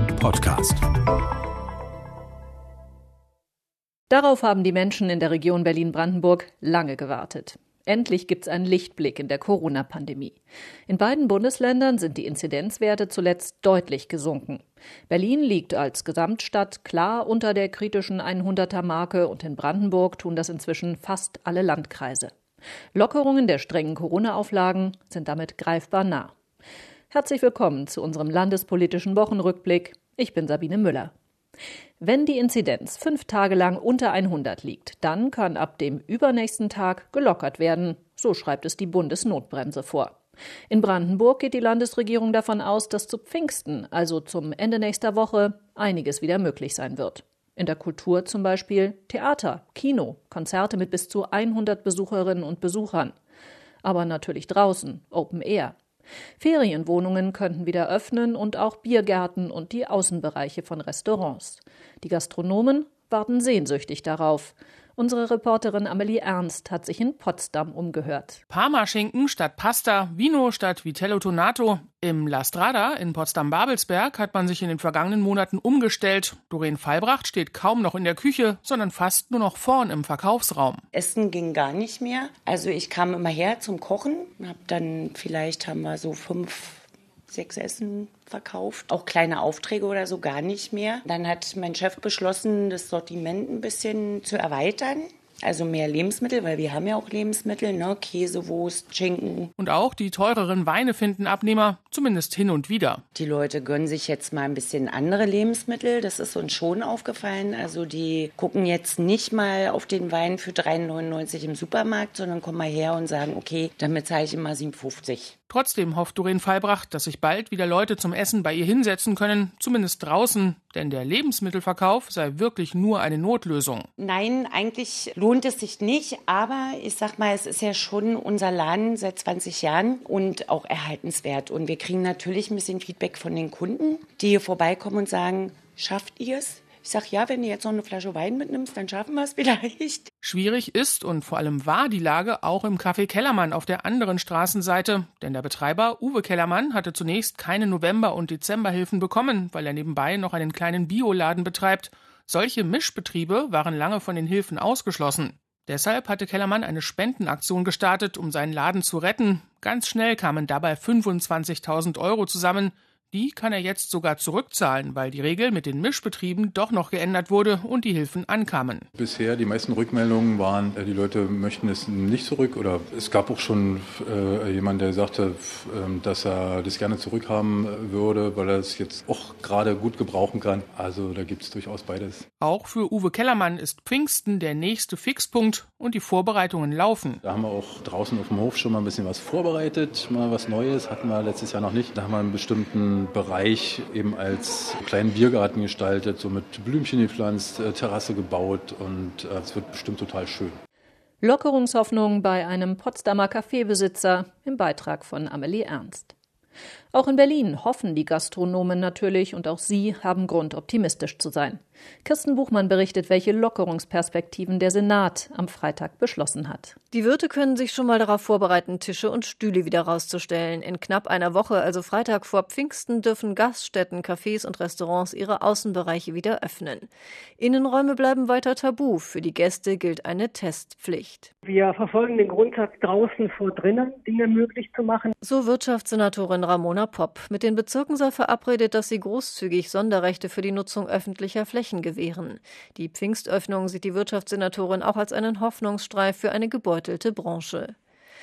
Podcast. Darauf haben die Menschen in der Region Berlin-Brandenburg lange gewartet. Endlich gibt es einen Lichtblick in der Corona-Pandemie. In beiden Bundesländern sind die Inzidenzwerte zuletzt deutlich gesunken. Berlin liegt als Gesamtstadt klar unter der kritischen 100er-Marke und in Brandenburg tun das inzwischen fast alle Landkreise. Lockerungen der strengen Corona-Auflagen sind damit greifbar nah. Herzlich willkommen zu unserem landespolitischen Wochenrückblick. Ich bin Sabine Müller. Wenn die Inzidenz fünf Tage lang unter 100 liegt, dann kann ab dem übernächsten Tag gelockert werden, so schreibt es die Bundesnotbremse vor. In Brandenburg geht die Landesregierung davon aus, dass zu Pfingsten, also zum Ende nächster Woche, einiges wieder möglich sein wird. In der Kultur zum Beispiel Theater, Kino, Konzerte mit bis zu 100 Besucherinnen und Besuchern. Aber natürlich draußen, Open Air. Ferienwohnungen könnten wieder öffnen und auch Biergärten und die Außenbereiche von Restaurants. Die Gastronomen warten sehnsüchtig darauf. Unsere Reporterin Amelie Ernst hat sich in Potsdam umgehört. Parmaschinken statt Pasta, Vino statt Vitello Tonato. Im La Strada in Potsdam-Babelsberg hat man sich in den vergangenen Monaten umgestellt. Doreen Fallbracht steht kaum noch in der Küche, sondern fast nur noch vorn im Verkaufsraum. Essen ging gar nicht mehr. Also ich kam immer her zum Kochen, hab dann vielleicht haben wir so fünf sechs Essen verkauft. Auch kleine Aufträge oder so gar nicht mehr. Dann hat mein Chef beschlossen, das Sortiment ein bisschen zu erweitern. Also mehr Lebensmittel, weil wir haben ja auch Lebensmittel, ne? Käse, Wurst, Schinken. Und auch die teureren Weine finden Abnehmer, zumindest hin und wieder. Die Leute gönnen sich jetzt mal ein bisschen andere Lebensmittel. Das ist uns schon aufgefallen. Also die gucken jetzt nicht mal auf den Wein für 3,99 im Supermarkt, sondern kommen mal her und sagen, okay, damit zahle ich immer 7,50. Trotzdem hofft Doreen Fallbracht, dass sich bald wieder Leute zum Essen bei ihr hinsetzen können, zumindest draußen, denn der Lebensmittelverkauf sei wirklich nur eine Notlösung. Nein, eigentlich lohnt es sich nicht, aber ich sag mal, es ist ja schon unser Laden seit 20 Jahren und auch erhaltenswert. Und wir kriegen natürlich ein bisschen Feedback von den Kunden, die hier vorbeikommen und sagen, schafft ihr es? Ich sage, ja, wenn du jetzt noch eine Flasche Wein mitnimmst, dann schaffen wir es vielleicht. Schwierig ist und vor allem war die Lage auch im Café Kellermann auf der anderen Straßenseite, denn der Betreiber Uwe Kellermann hatte zunächst keine November- und Dezemberhilfen bekommen, weil er nebenbei noch einen kleinen Bioladen betreibt. Solche Mischbetriebe waren lange von den Hilfen ausgeschlossen. Deshalb hatte Kellermann eine Spendenaktion gestartet, um seinen Laden zu retten. Ganz schnell kamen dabei 25.000 Euro zusammen. Die kann er jetzt sogar zurückzahlen, weil die Regel mit den Mischbetrieben doch noch geändert wurde und die Hilfen ankamen. Bisher die meisten Rückmeldungen waren, äh, die Leute möchten es nicht zurück oder es gab auch schon äh, jemanden, der sagte, äh, dass er das gerne zurückhaben äh, würde, weil er es jetzt auch gerade gut gebrauchen kann. Also da gibt es durchaus beides. Auch für Uwe Kellermann ist Pfingsten der nächste Fixpunkt und die Vorbereitungen laufen. Da haben wir auch draußen auf dem Hof schon mal ein bisschen was vorbereitet, mal was Neues, hatten wir letztes Jahr noch nicht. Da haben wir einen bestimmten Bereich eben als kleinen Biergarten gestaltet, so mit Blümchen gepflanzt, äh, Terrasse gebaut und äh, es wird bestimmt total schön. Lockerungshoffnung bei einem Potsdamer Kaffeebesitzer im Beitrag von Amelie Ernst. Auch in Berlin hoffen die Gastronomen natürlich und auch sie haben Grund, optimistisch zu sein. Kirsten Buchmann berichtet, welche Lockerungsperspektiven der Senat am Freitag beschlossen hat. Die Wirte können sich schon mal darauf vorbereiten, Tische und Stühle wieder rauszustellen. In knapp einer Woche, also Freitag vor Pfingsten, dürfen Gaststätten, Cafés und Restaurants ihre Außenbereiche wieder öffnen. Innenräume bleiben weiter tabu. Für die Gäste gilt eine Testpflicht. Wir verfolgen den Grundsatz, draußen vor drinnen Dinge möglich zu machen. So Wirtschaftssenatorin Ramona Popp. Mit den Bezirken sei verabredet, dass sie großzügig Sonderrechte für die Nutzung öffentlicher Flächen gewähren. Die Pfingstöffnung sieht die Wirtschaftssenatorin auch als einen Hoffnungsstreif für eine gebeutelte Branche.